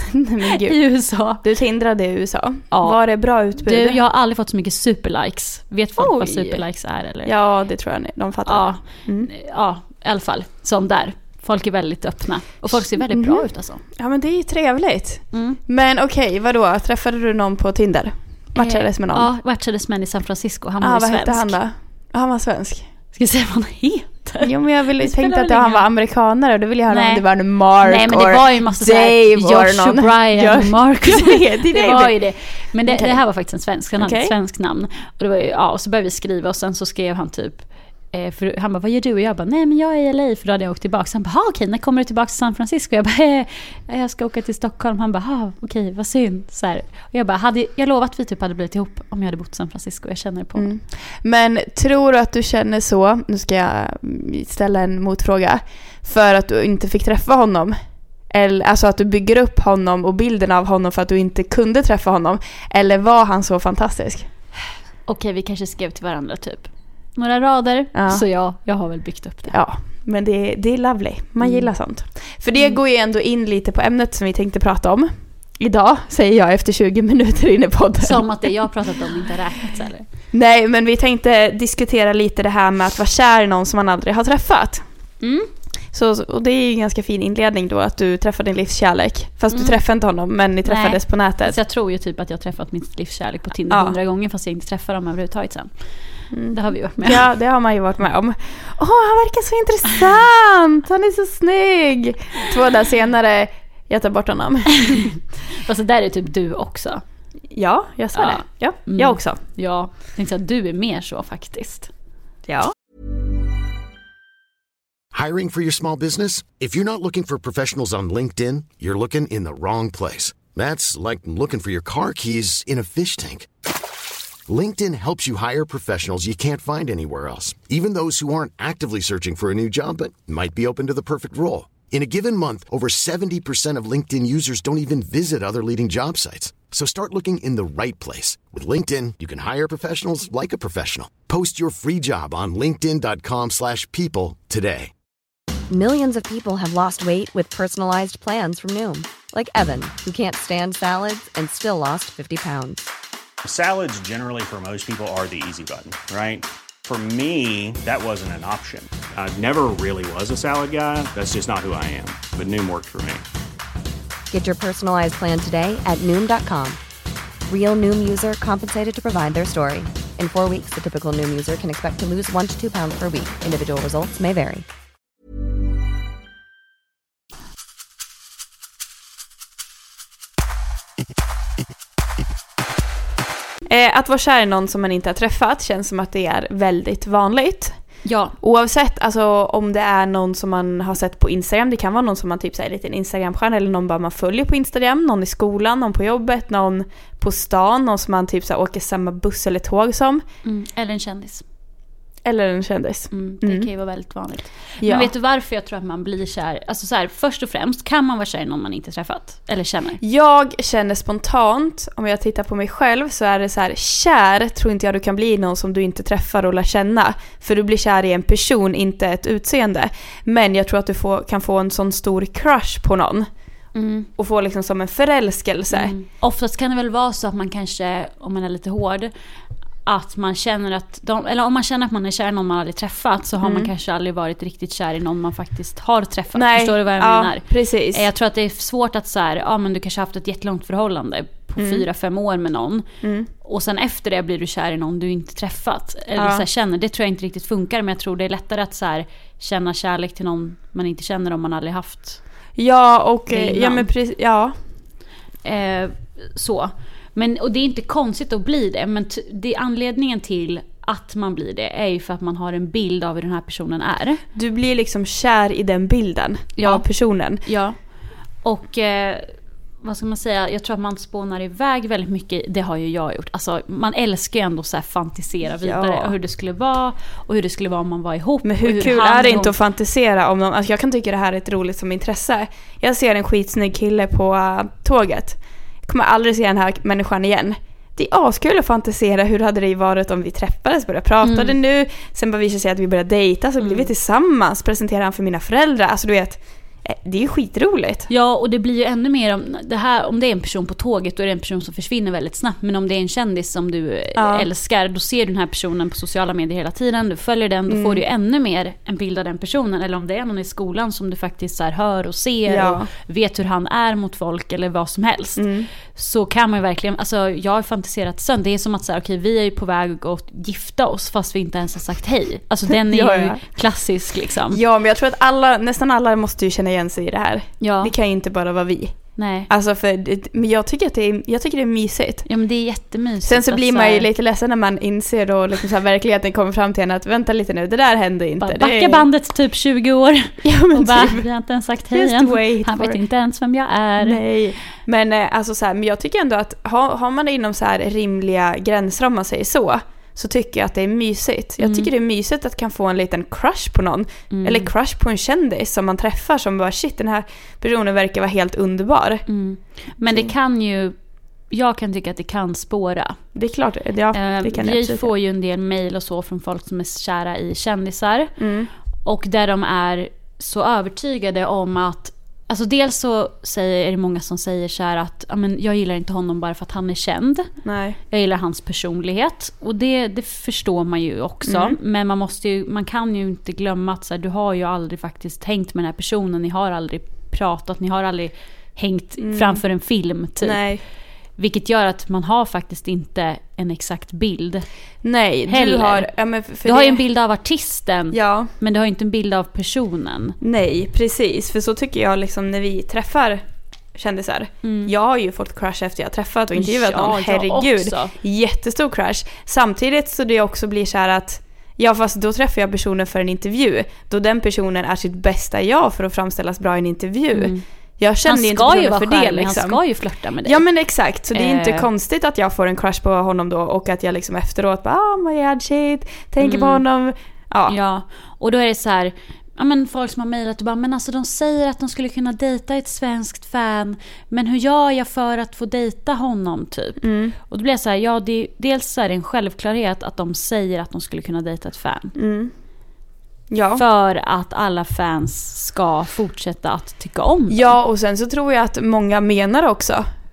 Nej, men gud. i USA. Du tindrade i USA. Ja. Var det bra utbud? Du, jag har aldrig fått så mycket superlikes. Vet folk Oj. vad superlikes är eller? Ja, det tror jag ni- de fattar. Ja, Mm. ja, i alla fall. Som där. Folk är väldigt öppna. Och folk ser väldigt Mhm. bra ut alltså. ja, men det är ju trevligt. Mm. Men okej, vadå? Träffade du någon på Tinder? Matchades med någon? Eh, Ja, matchades med en i San Francisco. Han var ah, ju vad svensk. hette han då? Ja, han var svensk. Ska jag säga vad han heter? Jo men jag ville, Det spelar tänkte att väl han ingen- var amerikanare och då ville jag höra Nej. om det var en Mark Nej men det or var ju en massa Dave såhär or Josh någon. O'Brien och Josh- Marcus. Jag vet, det är det det. var ju det. Men det, Okej. det här var faktiskt en svensk, han hade Okej. ett svenskt namn. Och, det var ju, ja, och så började vi skriva och sen så skrev han typ eh, för han bara, vad gör du? Och jag bara, nej men jag är i LA för då hade jag åkt tillbaka. Så han bara, "Ha, okej, när kommer du tillbaka till San Francisco? Jag bara, eh, jag ska åka till Stockholm. Han bara, "Ha, okej, vad synd. Så här. Och jag bara, hade, jag lovade att vi typ hade blivit ihop om jag hade bott i San Francisco. Jag känner det på honom. Mm. Men tror du att du känner så, nu ska jag mm, ställa en motfråga, för att du inte fick träffa honom? Eller, alltså att du bygger upp honom och bilden av honom för att du inte kunde träffa honom? Eller var han så fantastisk? Okej, vi kanske skrev till varandra typ några rader. Ja. Så ja, jag har väl byggt upp det. Ja, men det, det är lovely. Man Mm. gillar sånt. För det går ju ändå in lite på ämnet som vi tänkte prata om idag, säger jag efter 20 minuter in i podden. Som att det jag pratat om inte räknats eller? Nej, men vi tänkte diskutera lite det här med att vara kär i någon som man aldrig har träffat. Mm. Så, och det är ju en ganska fin inledning då, att du träffar din livskärlek. Fast du Mm. träffade inte honom, men ni träffades på Så nätet. jag tror ju typ att jag har träffat min livskärlek på Tinder Ja. hundra gånger fast jag inte träffar dem överhuvudtaget sen. Mm. Det har vi varit med Ja, det har man ju varit med om. Åh, han verkar så intressant! Han är så snygg! Två dagar senare, Jag tar bort honom. Fast det där är typ du också. Ja, jag sa Ja. det. Ja, Mm. jag också. Ja, jag tänkte att du är mer så faktiskt. Ja. Hiring for your small business? If you're not looking for professionals on LinkedIn, you're looking in the wrong place. That's like looking for your car keys in a fish tank. LinkedIn helps you hire professionals you can't find anywhere else, even those who aren't actively searching for a new job but might be open to the perfect role. In a given month, over 70% of LinkedIn users don't even visit other leading job sites. So start looking in the right place. With LinkedIn, you can hire professionals like a professional. Post your free job on linkedin.com/people slash people today. Millions of people have lost weight with personalized plans from Noom, like Evan, who can't stand salads and still lost 50 pounds. Salads, generally, for most people, are the easy button, right? For me, that wasn't an option. I never really was a salad guy. That's just not who I am. But Noom worked for me. Get your personalized plan today at Noom.com. Real Noom user compensated to provide their story. In four weeks, the typical Noom user can expect to lose one to two pounds per week. Individual results may vary. Eh, att vara kär i någon som man inte har träffat känns som att det är väldigt vanligt. Ja, Oavsett alltså, om det är någon som man har sett på Instagram, det kan vara någon som man typ säger lite en Instagramstjärna eller någon bara man följer på Instagram, någon i skolan, någon på jobbet, någon på stan, någon som man typ så här, åker samma buss eller tåg som. mm. eller en kändis. Eller en kändis. Mm, det kan ju vara väldigt vanligt. Ja. Men vet du varför jag tror att man blir kär? Alltså så här, först och främst, kan man vara kär i någon man inte träffat? Eller känner? Jag känner spontant, om jag tittar på mig själv, så är det så här, kär tror inte jag du kan bli i någon som du inte träffar och lär känna. För du blir kär i en person, inte ett utseende. Men jag tror att du får, kan få en sån stor crush på någon. Mm. Och få liksom som en förälskelse. Oftast kan det väl vara så att man kanske, om man är lite hård, att man känner att de, eller om man känner att man är kär i någon man aldrig träffat så har man kanske aldrig varit riktigt kär i någon man faktiskt har träffat. Mm. Nej, Förstår du vad jag ja, menar? precis. Eh, Jag tror att det är svårt att så här, ja men du kanske har haft ett jättelångt förhållande på Mm. fyra, fem år med någon. Och sen efter det blir du kär i någon du inte träffat. Eller Ja. så här, känner. Det tror jag inte riktigt funkar men jag tror det är lättare att så här, känna kärlek till någon man inte känner om man aldrig haft Ja, och... eh, Innan. Ja, men precis, ja. Eh, så. Men, och det är inte konstigt att bli det, men t- det är anledningen till att man blir det är ju för att man har en bild av hur den här personen är. Du blir liksom kär i den bilden Ja. av personen. Ja. Och eh, vad ska man säga, jag tror att man spånar iväg väldigt mycket, det har ju jag gjort. Alltså, man älskar ju ändå så här fantisera vidare Ja. och hur det skulle vara och hur det skulle vara om man var ihop. Men och hur kul han är det och inte hon- att fantisera om någon? Alltså jag kan tycka det här är ett roligt som intresse. Jag ser en skitsnygg kille på äh, tåget. Jag kommer aldrig se den här människan igen. Det är askul att fantisera hur hade det varit om vi träffades, började prata det nu, sen bara visar sig att vi började dejta, så blir vi tillsammans, presenterar han för mina föräldrar. Alltså du vet, eh, det är ju skitroligt. Ja, och det blir ju ännu mer om det, här, om det är en person på tåget, då är det en person som försvinner väldigt snabbt. Men om det är en kändis som du eh, Ja. älskar, då ser du den här personen på sociala medier hela tiden, du följer den, då Mm. får du ju ännu mer en bild av den personen. Eller om det är någon i skolan som du faktiskt så här hör och ser Ja. Mm. och vet hur han är mot folk eller vad som helst. Så kan man ju verkligen, alltså jag har fantiserat sönder, det är som att så här, okej, vi är ju på väg att gifta oss fast vi inte ens har sagt hej. Alltså den är Ja, ju ja. klassisk liksom. Ja, men jag tror att alla, nästan alla måste ju känna igen sig i det här. Ja. Det kan ju inte bara vara vi. Nej. Alltså för, det- men jag tycker att det är, jag tycker det är mysigt. Ja men det är jättemysigt. Sen så att blir man ju här- lite ledsen när man inser då liksom så här verkligheten kommer fram till en att vänta lite nu, det där hände inte. Bara Det- backa bandet typ 20 år. Ja men Och bara, typ. vi har inte ens sagt hej Just än. wait Han for vet it." inte ens vem jag är. Nej. Men eh, alltså så här, men jag tycker ändå att har, har man det inom så här rimliga gränser om man säger så, så tycker jag att det är mysigt. Mm. Jag tycker det är mysigt att kan få en liten crush på någon. Eller crush på en kändis som man träffar som bara shit den här personen verkar vara helt underbar. Mm. Men det kan ju, jag kan tycka att det kan spåra. Det är klart, ja Eh, det kan jag vi absolut får ju en del mejl och så från folk som är kära i kändisar. Mm. Och där de är så övertygade om att Alltså dels så säger, är det många som säger så här att "Ja, men jag gillar inte honom bara för att han är känd. Nej. Jag gillar hans personlighet och det, det förstår man ju också. Mm. Men man, måste ju, man kan ju inte glömma att så här, du har ju aldrig faktiskt hängt med den här personen. Ni har aldrig pratat, ni har aldrig hängt framför en film. Typ. Mm. Nej. Vilket gör att man har faktiskt inte en exakt bild. Nej, du Heller. har... Ja, men för Du har ju det- en bild av artisten Ja. men du har ju inte en bild av personen. Nej, precis. För så tycker jag liksom när vi träffar kändisar. Mm. Jag har ju fått crush efter jag träffat och intervjuat Ja, någon. jag Herregud. också. Jättestor crush. Samtidigt så det också blir så här att Ja fast då träffar jag personen för en intervju. Då den personen är sitt bästa jag för att framställas bra i en intervju. Jag känner Mm. Han ju inte ska ju personen vara för skön, det men liksom. han ska ju flörta med dig. Ja men exakt, så det är inte Eh. konstigt att jag får en crush på honom då och att jag liksom efteråt bara oh my god shit, tänker på honom. Ja. Mm. Ja, och då är det så här, ja men folk som har mejlat och bara, men alltså de säger att de skulle kunna dejta ett svenskt fan, men hur gör jag för att få dejta honom typ? Mm. Och då blir jag så här, ja det, dels så är det en självklarhet att de säger att de skulle kunna dejta ett fan. Mm. Ja. För att alla fans ska fortsätta att tycka om dem. ja och sen så tror jag att många menar det också.